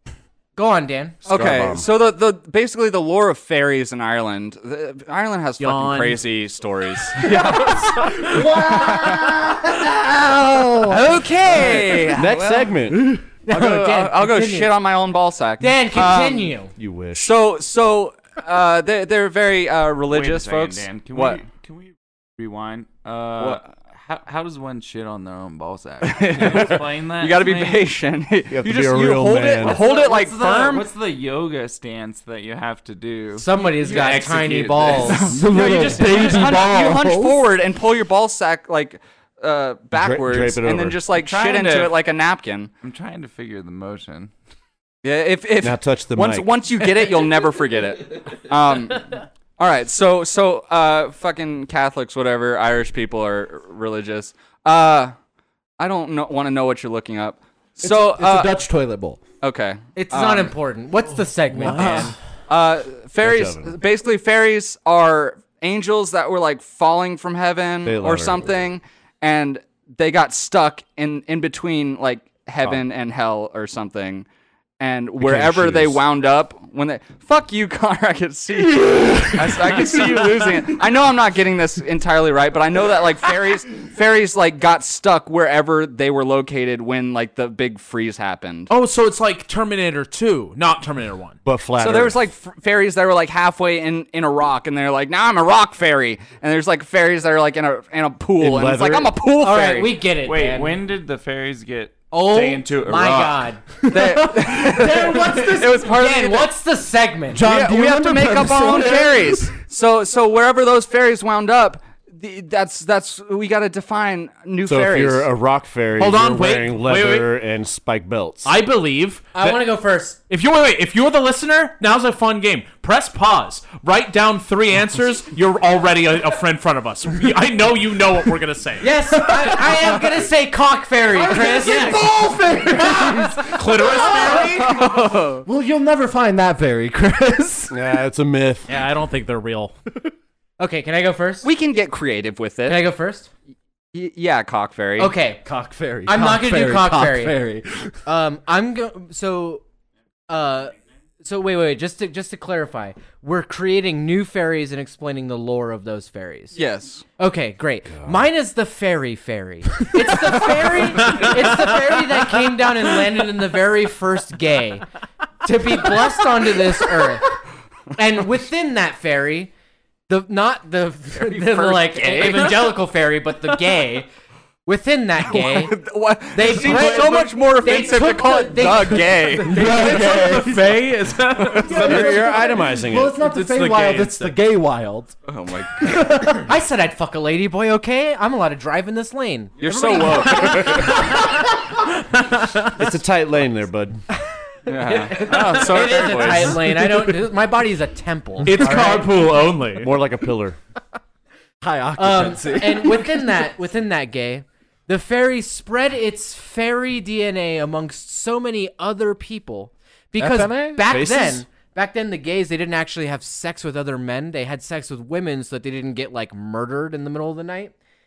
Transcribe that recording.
Go on, Dan. Okay, bomb. so the, the basically the lore of fairies in Ireland. The, Ireland has Yawn. fucking crazy stories. Oh, okay. Next segment. I'll go, Dan, I'll, I'll go continue. shit on my own ball sack. Dan, Um, continue. you wish. So so uh, they they're very uh, religious folks. Dan, can what? we can we rewind? Uh, What? How, how does one shit on their own ball sack? Can you explain that. You got to be to me? patient. You, have to be just a you real hold man. it What's hold What's it the- like what's the- firm. What's the yoga stance that you have to do? Somebody's You got execute tiny this. balls. The No, little you just, you just hunch, you hunch forward and pull your ball sack like uh, backwards, drape it and then over. just like Trying shit into to- it like a napkin. I'm trying to figure the motion. Yeah, if if Now touch the once mic. once you get it, you'll never forget it. Um, all right, so so uh, fucking Catholics, whatever, Irish people are religious. Uh, I don't know, want to know what you're looking up. So It's uh, a Dutch toilet bowl. okay, It's not Um, important. What's the segment, Dan? Uh, fairies, Dutch oven. basically, fairies are angels that were like falling from heaven They or love her. something, and they got stuck in in between like heaven and hell or something, and wherever they shoes. wound up when they fuck you connor i could see I, s- I could see you losing it i know i'm not getting this entirely right but i know that like fairies fairies like got stuck wherever they were located when like the big freeze happened Oh, so it's like Terminator 2, not Terminator 1. But flat. so there was Earth. like f- fairies that were like halfway in, in a rock, and they're like, "Now I'm a rock fairy." And there's like fairies that are like in a in a pool, and it's like leather? I'm a pool All fairy. right, we get it. Wait, man. when did the fairies get Oh taken to Iraq? my god. They- it was part of the Dan, what's the segment? John, do we, you we have to remember make up our own fairies. So so wherever those fairies wound up, the, that's that's we got to define new So fairies. if you're a rock fairy, Hold on, you're wait, wearing wait, wait. leather and spike belts. I believe. I want to go first. If you wait, wait, if you're the listener, now's a fun game. Press pause. Write down three answers. You're already a, a friend in front of us. We- I know you know what we're gonna say. Yes, I, I am gonna say cock fairy, Chris. Ball fairy. Clitoris fairy? well, you'll never find that fairy, Chris. nah, it's a myth. Yeah, I don't think they're real. Okay, can I go first? we can get creative with it. Can I go first? Y- yeah, cock fairy. Okay. Cock fairy. I'm not gonna do fairy, cock cock fairy. fairy. Um, I'm go. So, uh, so wait, wait, wait, just to just to clarify, we're creating new fairies and explaining the lore of those fairies. Yes. Okay, great. Mine is the fairy fairy. It's the fairy. it's the fairy that came down and landed in the very first gay to be blessed onto this earth. And within that fairy, the not the, the, first like gay. evangelical fairy, but the gay. Within that gay, What? They It seems put- so much more they offensive to took call the- it they- the gay. the Fae is You're, you're itemizing Well, it. it's not the It's the fairy wild. gay It's the gay wild. oh my god. I said I'd fuck a lady boy. Okay, I'm allowed to drive in this lane. You're so woke. It's a tight lane there, bud. Yeah. Oh, sorry, It is a boys. tight lane. I don't. My body is a temple. it's all right? carpool only. More like a pillar. High Um, occupancy. and within that, within that gay, the fairy spread its fairy DNA amongst so many other people because FNA? back Faces? then, back then the gays they didn't actually have sex with other men. They had sex with women so that they didn't get like murdered in the middle of the night.